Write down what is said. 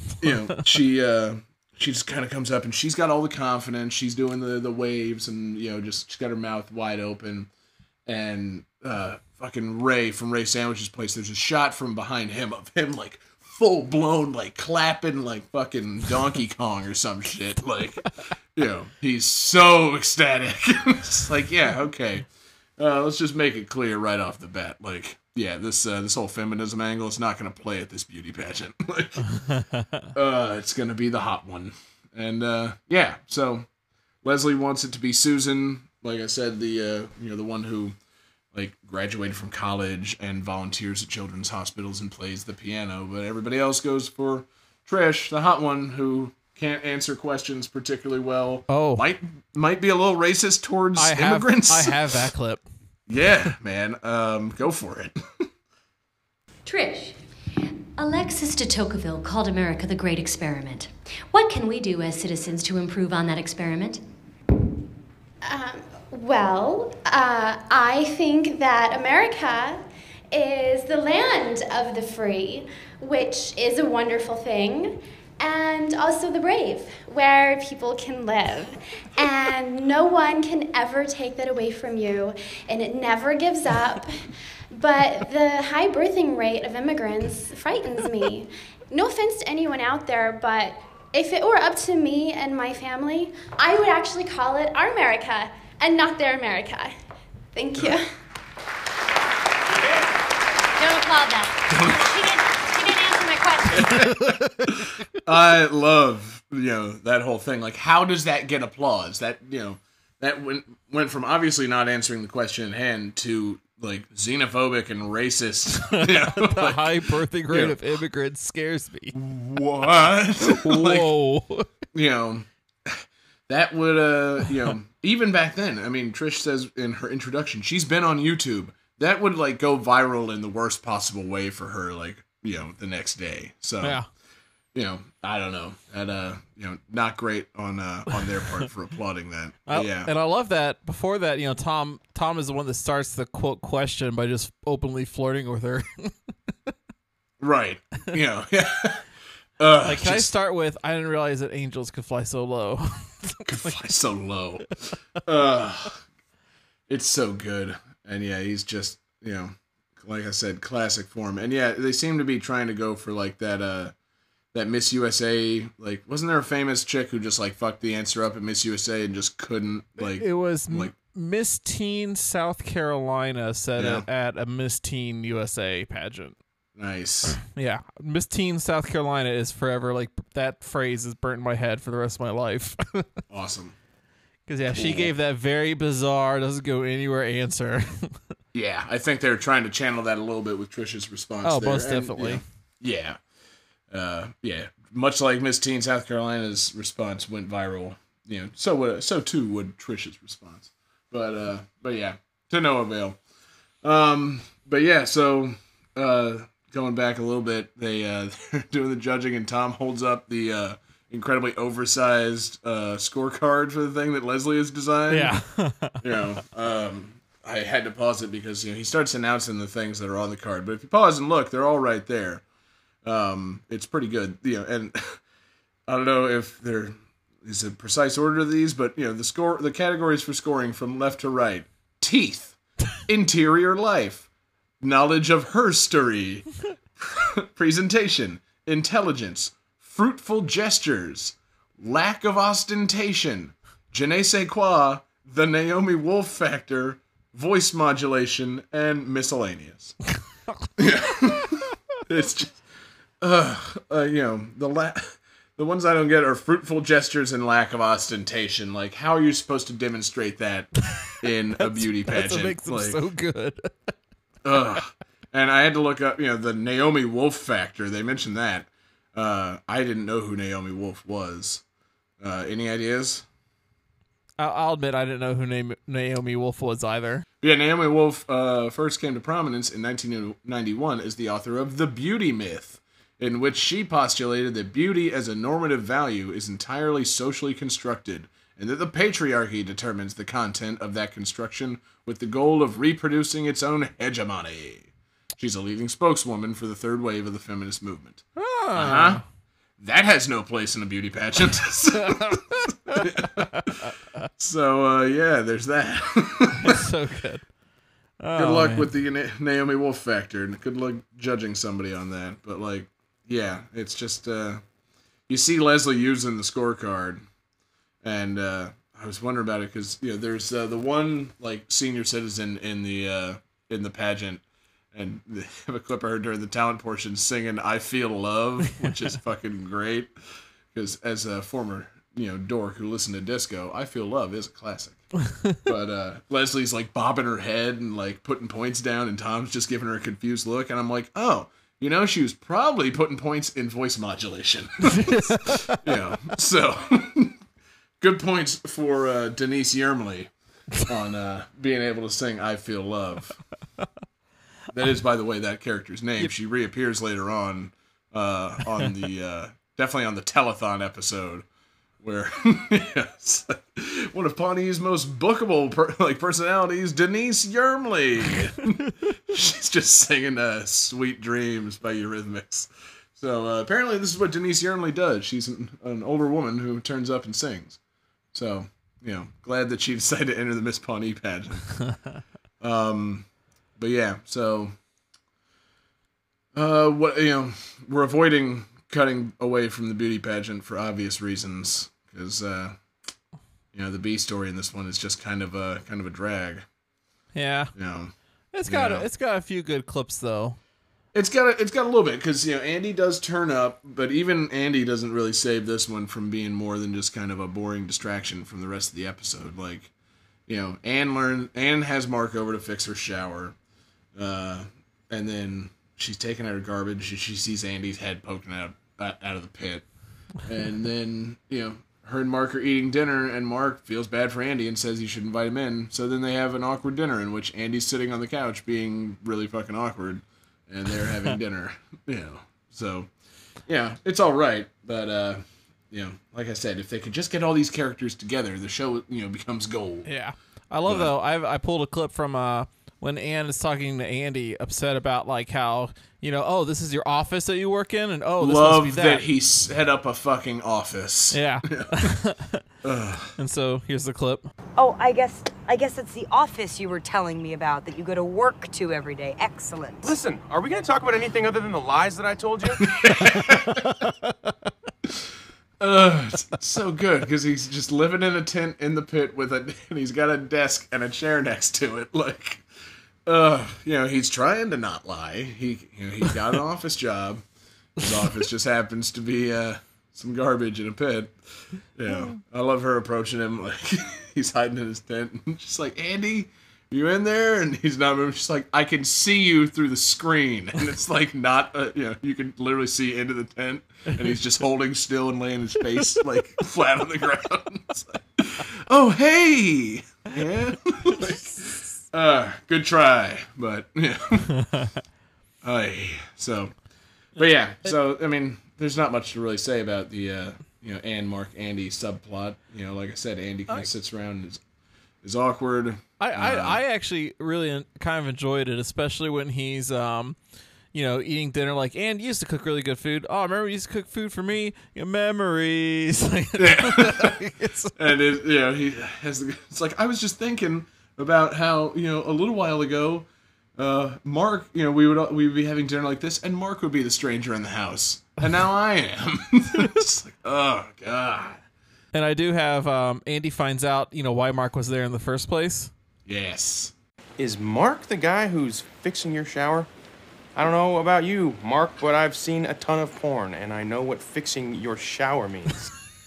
You know, she uh she just kind of comes up and she's got all the confidence. She's doing the the waves and you know just she's got her mouth wide open. And uh fucking Ray from Ray Sandwich's place. There's a shot from behind him of him like full blown like clapping like fucking Donkey Kong or some shit. Like you know he's so ecstatic. it's like yeah okay. Uh, let's just make it clear right off the bat. Like, yeah, this uh, this whole feminism angle is not going to play at this beauty pageant. like, uh, it's going to be the hot one, and uh, yeah. So Leslie wants it to be Susan. Like I said, the uh, you know the one who like graduated from college and volunteers at children's hospitals and plays the piano. But everybody else goes for Trish, the hot one who can't answer questions particularly well. Oh. might might be a little racist towards I have immigrants. I have that clip. Yeah, man. Um, go for it. Trish. Alexis de Tocqueville called America the Great Experiment. What can we do as citizens to improve on that experiment? Well, uh, I think that America is the land of the free, which is a wonderful thing, and also the brave, where people can live. And no one can ever take that away from you, and it never gives up. But the high birthing rate of immigrants frightens me. No offense to anyone out there, but if it were up to me and my family, I would actually call it our America and not their America. Thank you. Don't applaud that. she, didn't, she didn't answer my question. I love you know that whole thing. Like, how does that get applause? That you know that went went from obviously not answering the question at hand to like xenophobic and racist. You know, The like, high birthing rate yeah. of immigrants scares me. what? like, Whoa. you know that would uh you know even back then i mean trish says in her introduction she's been on youtube that would like go viral in the worst possible way for her like you know the next day so yeah. you know i don't know that uh you know not great on uh on their part for applauding that I- yeah And I love that. Before that, you know, Tom Tom is the one that starts the quote question by just openly flirting with her. right you know yeah uh, like, can I start with? I didn't realize that angels could fly so low. could fly so low uh it's so good and yeah he's just you know like i said classic form and yeah they seem to be trying to go for like that uh that miss usa like wasn't there a famous chick who just like fucked the answer up at miss usa and just couldn't like it was like- Miss Teen South Carolina said Yeah. it at a Miss Teen USA pageant. Nice Yeah, Miss Teen South Carolina is forever like that phrase is burnt in my head for the rest of my life. awesome Because yeah, she gave that very bizarre, doesn't go anywhere answer. yeah i think they're trying to channel that a little bit with trisha's response Oh, there. most And, definitely. yeah yeah. uh yeah much like miss teen south carolina's response went viral you know so would so too would trisha's response but uh but yeah to no avail um but yeah so uh going back a little bit they uh they're doing the judging and tom holds up the uh incredibly oversized uh scorecard for the thing that leslie has designed yeah, you know, um, I had to pause it because you know he starts announcing the things that are on the card. But if you pause and look, they're all right there. Um, it's pretty good, you know. And I don't know if there is a precise order of these, but you know the score, the categories for scoring from left to right: teeth, interior life, knowledge of herstory, presentation, intelligence, fruitful gestures, lack of ostentation, je ne sais quoi, the Naomi Wolf factor, voice modulation, and miscellaneous. It's just, uh, uh, you know, the la- the ones I don't get are fruitful gestures and lack of ostentation. Like, how are you supposed to demonstrate that in a beauty pageant? That's what makes them like, so good. Ugh. And I had to look up, you know, the Naomi Wolf factor. They mentioned that. Uh, I didn't know who Naomi Wolf was. Uh, any ideas? I'll, I'll admit I didn't know who Naomi Wolf was either. Yeah, Naomi Wolf uh, first came to prominence in 1991 as the author of The Beauty Myth, in which she postulated that beauty as a normative value is entirely socially constructed, and that the patriarchy determines the content of that construction with the goal of reproducing its own hegemony. She's a leading spokeswoman for the third wave of the feminist movement. Uh huh. That has no place in a beauty pageant. so, uh, yeah, there's that. It's so good. Good Oh, luck man. with the Naomi Wolf factor, and good luck judging somebody on that. But like, yeah, it's just uh, you see Leslie using the scorecard, and uh, I was wondering about it because you know there's uh, the one like senior citizen in the uh, in the pageant, and they have a clip of her during the talent portion singing "I Feel Love," which is fucking great. Because as a former you know dork who listened to disco, "I Feel Love" is a classic but uh, Leslie's like bobbing her head and like putting points down, and Tom's just giving her a confused look, and I'm like, oh, you know, she was probably putting points in voice modulation. yeah, so good points for uh, Denise Yermley on uh, being able to sing "I Feel Love." That is, by the way, that character's name. She reappears later on uh, on the uh, definitely on the telethon episode where one of Pawnee's most bookable per, like personalities, Denise Yermley. She's just singing uh, "Sweet Dreams" by Eurythmics. So uh, apparently, this is what Denise Yermley does. She's an, an older woman who turns up and sings. So you know, glad that she decided to enter the Miss Pawnee pageant. um, but yeah, so uh, what you know, we're avoiding cutting away from the beauty pageant for obvious reasons because uh, you know the B story in this one is just kind of a kind of a drag. Yeah, You know, it's got Yeah. it's got a few good clips though. It's got a, it's got a little bit because you know Andy does turn up, but even Andy doesn't really save this one from being more than just kind of a boring distraction from the rest of the episode. Like, you know, Ann learn Ann has Mark over to fix her shower, uh, and then she's taking out her garbage. She, she sees Andy's head poking out out out of the pit, and then you know her and Mark are eating dinner, and Mark feels bad for Andy and says he should invite him in. So then they have an awkward dinner in which Andy's sitting on the couch being really fucking awkward, and they're having dinner. You know, so yeah, it's all right, but uh, you know, like I said, if they could just get all these characters together, the show you know becomes gold. Yeah, I love though. I I pulled a clip from uh when Ann is talking to Andy, upset about like how you know, oh, this is your office that you work in, and oh, this must be Love that. that he set up a fucking office. yeah. and so here's the clip. Oh, I guess I guess it's the office you were telling me about that you go to work to every day. Excellent. Listen, are we going to talk about anything other than the lies that I told you? Ugh, it's so good because he's just living in a tent in the pit with a, and he's got a desk and a chair next to it. Like, uh, you know, he's trying to not lie. He, you know, he's got an office job. His office just happens to be uh, some garbage in a pit. You know, I love her approaching him like he's hiding in his tent, and like Andy. You in there? And he's not moving. She's like, I can see you through the screen, and it's like not, uh, you know, you can literally see into the tent, and he's just holding still and laying his face like flat on the ground. Like, oh hey, yeah, Like, uh, good try, but yeah, Aye. so, but yeah, so I mean, there's not much to really say about the, uh, you know, Ann, Mark, Andy subplot. You know, like I said, Andy kind of sits around and is, is awkward. I, I, I actually really kind of enjoyed it, especially when he's, um, you know, eating dinner. Like, and you used to cook really good food. Oh, remember you used to cook food for me? Your memories. It's- and it, you know he has it's like I was just thinking about how you know a little while ago, uh, Mark, you know we would we would be having dinner like this, and Mark would be the stranger in the house, and now I am. it's like oh god, and I do have um, Andy finds out, you know, why Mark was there in the first place. yes, Is Mark the guy who's fixing your shower? I don't know about you, Mark, but I've seen a ton of porn, and I know what fixing your shower means.